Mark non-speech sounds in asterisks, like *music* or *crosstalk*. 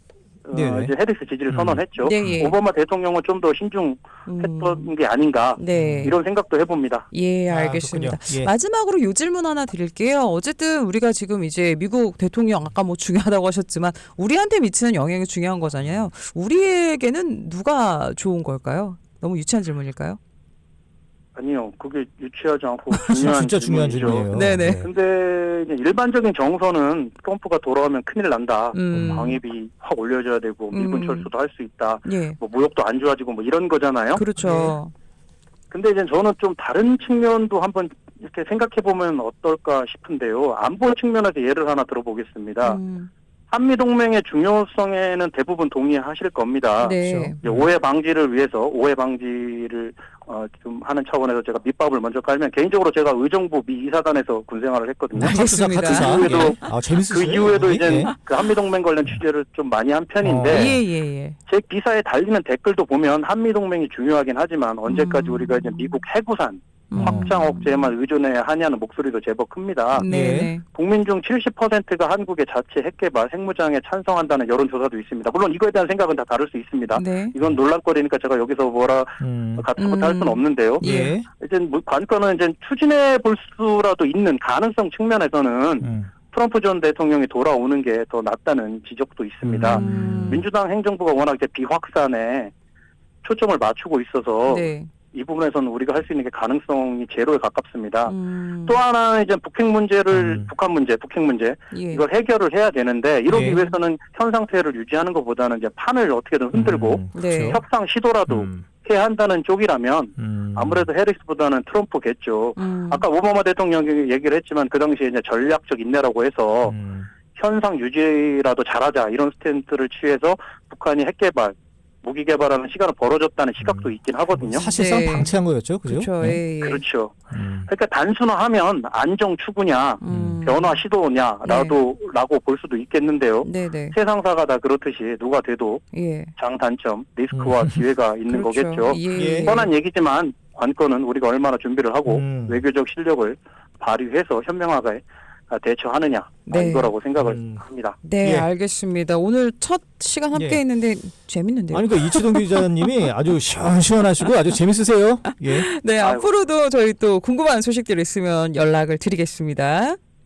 어, 네네. 이제 해리스 지지를 음. 선언했죠. 네, 예. 오바마 대통령은 좀 더 신중했던 음. 게 아닌가 네. 이런 생각도 해봅니다. 예, 아, 알겠습니다. 그렇군요. 예. 마지막으로 요 질문 하나 드릴게요. 어쨌든 우리가 지금 이제 미국 대통령 아까 뭐 중요하다고 하셨지만 우리한테 미치는 영향이 중요한 거잖아요. 우리에게는 누가 좋은 걸까요? 너무 유치한 질문일까요? 아니요, 그게 유치하지 않고 *laughs* 중요한 진짜 중요한 질문이죠. 질문이에요. 네네. 네. 근데 이제 일반적인 정서는 트럼프가 돌아오면 큰일 난다. 음. 광입이 확 올려줘야 되고 미군 음. 철수도 할 수 있다. 예. 뭐 무역도 안 좋아지고 뭐 이런 거잖아요. 그렇죠. 근데 이제 저는 좀 다른 측면도 한번 이렇게 생각해 보면 어떨까 싶은데요. 안보 측면에서 예를 하나 들어보겠습니다. 음. 한미 동맹의 중요성에는 대부분 동의하실 겁니다. 네. 오해 방지를 위해서 오해 방지를 어, 좀 하는 차원에서 제가 밑밥을 먼저 깔면 개인적으로 제가 의정부 미 이사단에서 군 생활을 했거든요. 알겠습니다. 카투사. 그 이후에도- 예. 아, 재밌으세요? 그 이후에도 예. 이제 그 한미 동맹 관련 취재를 좀 많이 한 편인데 어. 예, 예, 예. 제 기사에 달리는 댓글도 보면 한미 동맹이 중요하긴 하지만 언제까지 음. 우리가 이제 미국 해구산 음. 확장 억제에만 의존해야 하냐는 목소리도 제법 큽니다. 네. 국민 중 70%가 한국의 자체 핵개발, 핵무장에 찬성한다는 여론조사도 있습니다. 물론 이거에 대한 생각은 다 다를 수 있습니다. 네. 이건 논란거리니까 제가 여기서 뭐라 음. 같은 것도 할 음. 수는 없는데요. 예. 이제 뭐 관건은 이제 추진해 볼 수라도 있는 가능성 측면에서는 음. 트럼프 전 대통령이 돌아오는 게 더 낫다는 지적도 있습니다. 음. 민주당 행정부가 워낙 이제 비확산에 초점을 맞추고 있어서 네. 이 부분에서는 우리가 할 수 있는 게 가능성이 제로에 가깝습니다. 음. 또 하나는 이제 북핵 문제를 음. 북한 문제, 북핵 문제 예. 이걸 해결을 해야 되는데 이러기 예. 위해서는 현 상태를 유지하는 것보다는 이제 판을 어떻게든 흔들고 음, 네. 그렇죠. 협상 시도라도 음. 해야 한다는 쪽이라면 음. 아무래도 해리스보다는 트럼프겠죠. 음. 아까 오바마 대통령이 얘기를 했지만 그 당시에 이제 전략적 인내라고 해서 음. 현상 유지라도 잘하자 이런 스탠스를 취해서 북한이 핵 개발, 무기 개발하는 시간을 벌어졌다는 시각도 음. 있긴 하거든요. 사실상 네. 방치한 거였죠, 그죠? 그렇죠. 네. 예, 예. 그렇죠. 음. 그러니까 단순화하면 안정 추구냐, 음. 변화 시도냐라도 라고 볼 수도 있겠는데요. 네, 네. 세상사가 다 그렇듯이 누가 돼도 예. 장단점, 리스크와 음. 기회가 있는 그렇죠. 거겠죠. 예. 예. 뻔한 얘기지만 관건은 우리가 얼마나 준비를 하고 음. 외교적 실력을 발휘해서 현명하게 대처하느냐 네. 이거라고 생각을 음. 합니다. 네, 예. 알겠습니다. 오늘 첫 시간 함께 예. 했는데 재밌는데요. 아니 그러니까 이치동 기자님이 아주 *laughs* 시원시원하시고 아주 재밌으세요. 예. 네, 아이고. 앞으로도 저희 또 궁금한 소식들 있으면 연락을 드리겠습니다.